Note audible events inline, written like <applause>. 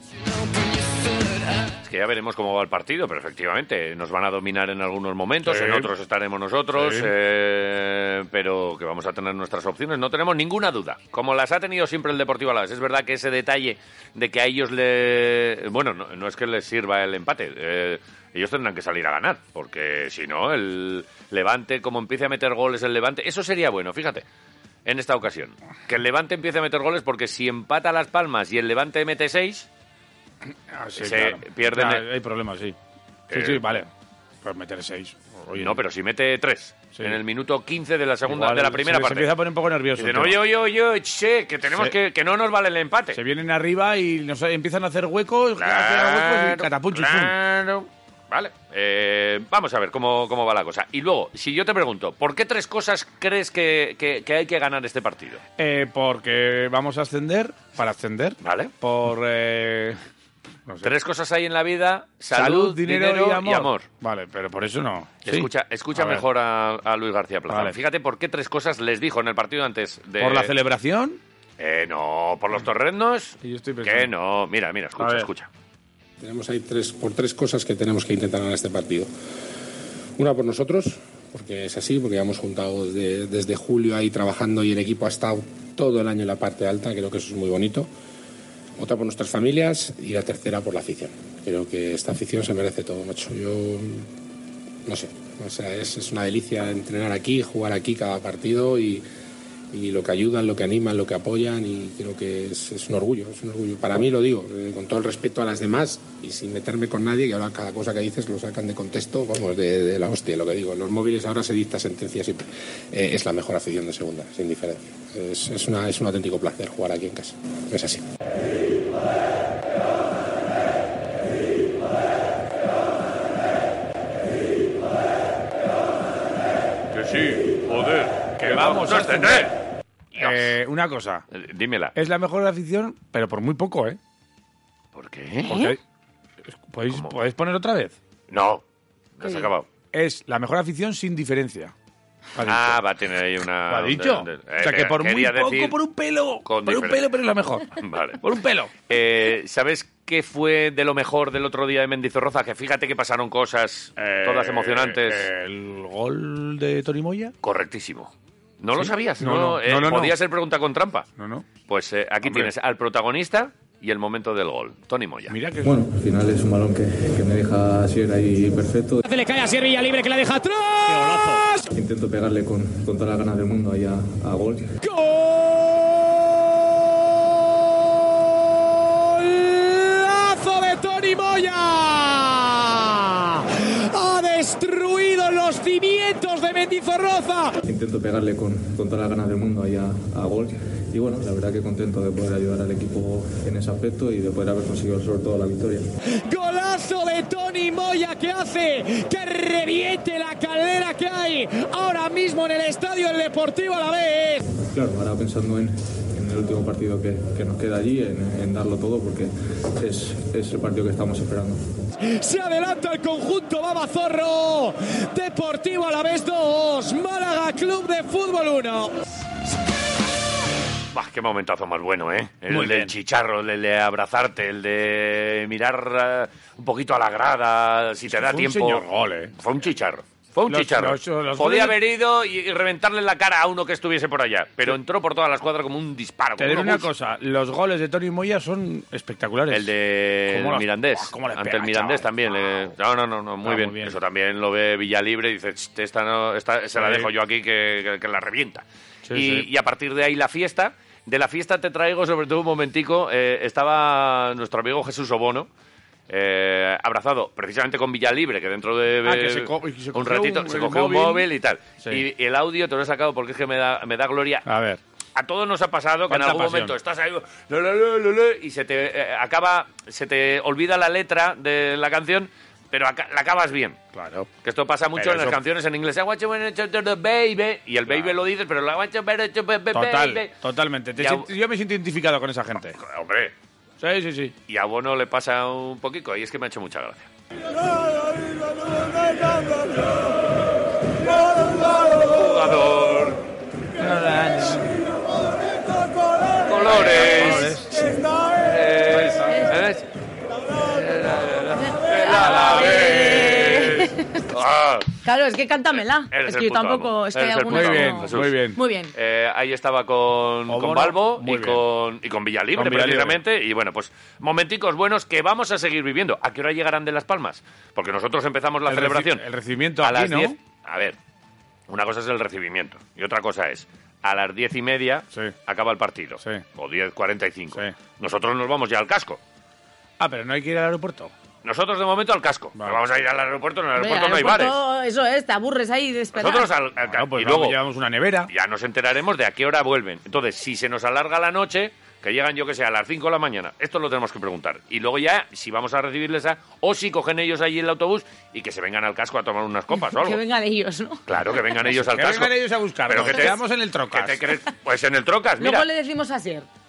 Es que ya veremos cómo va el partido, pero efectivamente nos van a dominar en algunos momentos, Sí. en otros estaremos nosotros, Sí. eh, pero que vamos a tener nuestras opciones, no tenemos ninguna duda, como las ha tenido siempre el Deportivo Alavés. Es verdad que ese detalle de que a ellos le... Bueno, no, no es que les sirva el empate, eh, ellos tendrán que salir a ganar, porque si no, el Levante, como empiece a meter goles el Levante, eso sería bueno, fíjate en esta ocasión. Que el Levante empiece a meter goles porque si empata Las Palmas y el Levante mete seis, Ah, sí, Se claro. pierden Ah, el- Hay problemas, sí. Sí, Eh, sí, vale. Pues meter seis. Oye, no, pero si mete tres Sí. en el minuto 15 de la segunda igual de la se- primera se parte. empieza a poner un poco nervioso. Dicen, el oye, tema. oye, oye, che, que tenemos Se- que, que no nos vale el empate. Se vienen arriba y nos empiezan a hacer huecos, hacen huecos y catapum, chum, chum. claro. Vale, eh, vamos a ver cómo, cómo va la cosa. Y luego, si yo te pregunto, ¿por qué tres cosas crees que, que- que hay que ganar este partido? Eh, porque vamos a ascender, para ascender, Vale. por... eh, no sé. Tres cosas hay en la vida, salud, dinero, y amor. Vale, pero por eso no. Sí. Escucha, escucha A ver. mejor a, a Luis García Plaza. Vale. Fíjate por qué tres cosas les dijo en el partido antes de... Por la celebración, Eh, no, por los torrenos. Y yo estoy pensando. que no, mira, mira, A escucha, ver. escucha. Tenemos ahí tres, por tres cosas que tenemos que intentar ganar este partido. Una por nosotros, porque es así, porque ya hemos juntado desde, desde julio ahí trabajando y el equipo ha estado todo el año en la parte alta, creo que eso es muy bonito. Otra por nuestras familias y la tercera por la afición. Creo que esta afición se merece todo, macho. Yo no sé, o sea, es, es una delicia entrenar aquí, jugar aquí cada partido y, y lo que ayudan, lo que animan, lo que apoyan y creo que es, es un orgullo, es un orgullo. Para mí lo digo, eh, con todo el respeto a las demás y sin meterme con nadie, que ahora cada cosa que dices lo sacan de contexto, vamos, de, de la hostia, lo que digo. En los móviles ahora se dicta sentencia siempre. Eh, es la mejor afición de segunda, sin diferencia. Es, es una, es un auténtico placer jugar aquí en casa. Es así. Que sí, joder. que vamos a ascender. Eh, una cosa. Eh, Dímela. Es la mejor afición, pero por muy poco, ¿eh? ¿Por qué? Porque- ¿Podéis, ¿Cómo? podéis poner otra vez? No, ya se Sí. ha acabado. Es la mejor afición sin diferencia. Ha dicho. Ah, va a tener ahí una... ¿Lo ha dicho? donde- donde- o sea, eh, que por muy quería poco, decir- por un pelo. con Por un diferencia. pelo, pero es lo mejor. <laughs> Vale. Por un pelo. Eh, ¿Sabes qué fue de lo mejor del otro día de Mendizorroza? Que fíjate que pasaron cosas todas emocionantes. Eh, El gol de Torimoya. Correctísimo. ¿No lo ¿Sí? sabías? No, No, no. eh, No, no, no. podía ser pregunta con trampa. No, no. Pues eh, aquí Hombre. tienes al protagonista y el momento del gol, Tony Moya. Mira que Bueno, al final es un balón que, que me deja ser ahí perfecto. Se le cae a Sierra libre que la deja atrás. Intento pegarle con, con todas las ganas del mundo ahí a, a gol. ¡Golazo de Tony Moya! Ha destruido los cimientos de Mendizorroza. Intento pegarle con, con todas las ganas del mundo ahí a, a gol. Y bueno, la verdad que contento de poder ayudar al equipo en ese aspecto y de poder haber conseguido sobre todo la victoria. Golazo de Tony Moya que hace que reviente la caldera que hay ahora mismo en el estadio del Deportivo a la vez. Claro, ahora pensando en, en el último partido que, que nos queda allí, en, en darlo todo porque es, es el partido que estamos esperando. Se adelanta el conjunto Babazorro. Deportivo a la vez 2. Málaga Club de Fútbol 1. Bah, ¡Qué momentazo más bueno, eh! El Muy del bien. chicharro, el de abrazarte, el de mirar eh, un poquito a la grada, si te da fue un tiempo. señor gol, eh. Fue un chicharro. Fue un Los- chicharro. los- los Podía goles- haber ido y, y reventarle en la cara a uno que estuviese por allá, pero entró por toda la escuadra como un disparo. Te como diré un una obús. cosa, los goles de Tony Moya son espectaculares. El de ¿Cómo las- Mirandés. Buah, cómo le Ante pega, el Mirandés chaval. también. le- No, no, no, no, muy, Ah, bien. muy bien. Eso también lo ve Villalibre y dice, "Ch, esta, no, esta se la Sí. dejo yo aquí que, que- que la revienta. Sí, y, sí. y a partir de ahí la fiesta. De la fiesta te traigo sobre todo un momentico. eh, estaba nuestro amigo Jesús Obono. eh, abrazado precisamente con Villalibre, que dentro de Ah, que se co- que se un cogió ratito un- se el cogió un móvil. móvil y tal. Sí. Y el audio te lo he sacado porque es que me da, me da gloria A ver. a todos nos ha pasado que en Cuánta algún pasión. momento estás ahí lo, lo, lo, lo, lo, y se te eh, acaba, se te olvida la letra de la canción, pero aca- la acabas bien. Claro. Que esto pasa mucho Pero en las eso- canciones en inglés. I want you when it's just the baby. Y el baby Claro. lo dices, pero la want you when it's just the baby. Total, totalmente. Te Ya- siento- yo me siento identificado con esa gente. Hombre, Sí, sí, sí. y a Bono le pasa un poquito y es que me ha hecho mucha gracia. Jugador, colores. Es, es- el Alavés. Ah, Claro, es que cántamela. Eres es el que yo puto tampoco, amo. es que hay Eres el algunas puto que amo, no- Jesús. Muy bien. Muy bien. eh, ahí estaba con, Obono, con Balbo muy y bien. con, y con Villalibre, Con Villalibre. precisamente. Y bueno, pues momenticos buenos que vamos a seguir viviendo. ¿A qué hora llegarán de Las Palmas? Porque nosotros empezamos la El reci- celebración. el recibimiento a aquí, las ¿no? 10. A ver, una cosa es el recibimiento y otra cosa es a las diez y media Sí. acaba el partido. Sí. O 10.45. Sí. Nosotros nos vamos ya al casco. Ah, pero no hay que ir al aeropuerto. Nosotros de momento al casco. Vale. No vamos a ir al aeropuerto, en el Hombre, aeropuerto no hay aeropuerto, bares. Eso es, te aburres ahí de esperar. Nosotros al, al Bueno, pues Ah, y vamos, luego llevamos una nevera. ya nos enteraremos de a qué hora vuelven. Entonces, si se nos alarga la noche, que llegan yo que sé a las 5 de la mañana, esto lo tenemos que preguntar. Y luego ya si vamos a recibirles a o si cogen ellos allí el autobús y que se vengan al casco a tomar unas copas o algo. Que vengan ellos, ¿no? Claro, que vengan ellos al Que casco. vengan ellos a buscarnos. ¿eh? Pero que te- Quedamos en el Trocas. que te crees- pues en el Trocas, mira. Luego le decimos a Sier.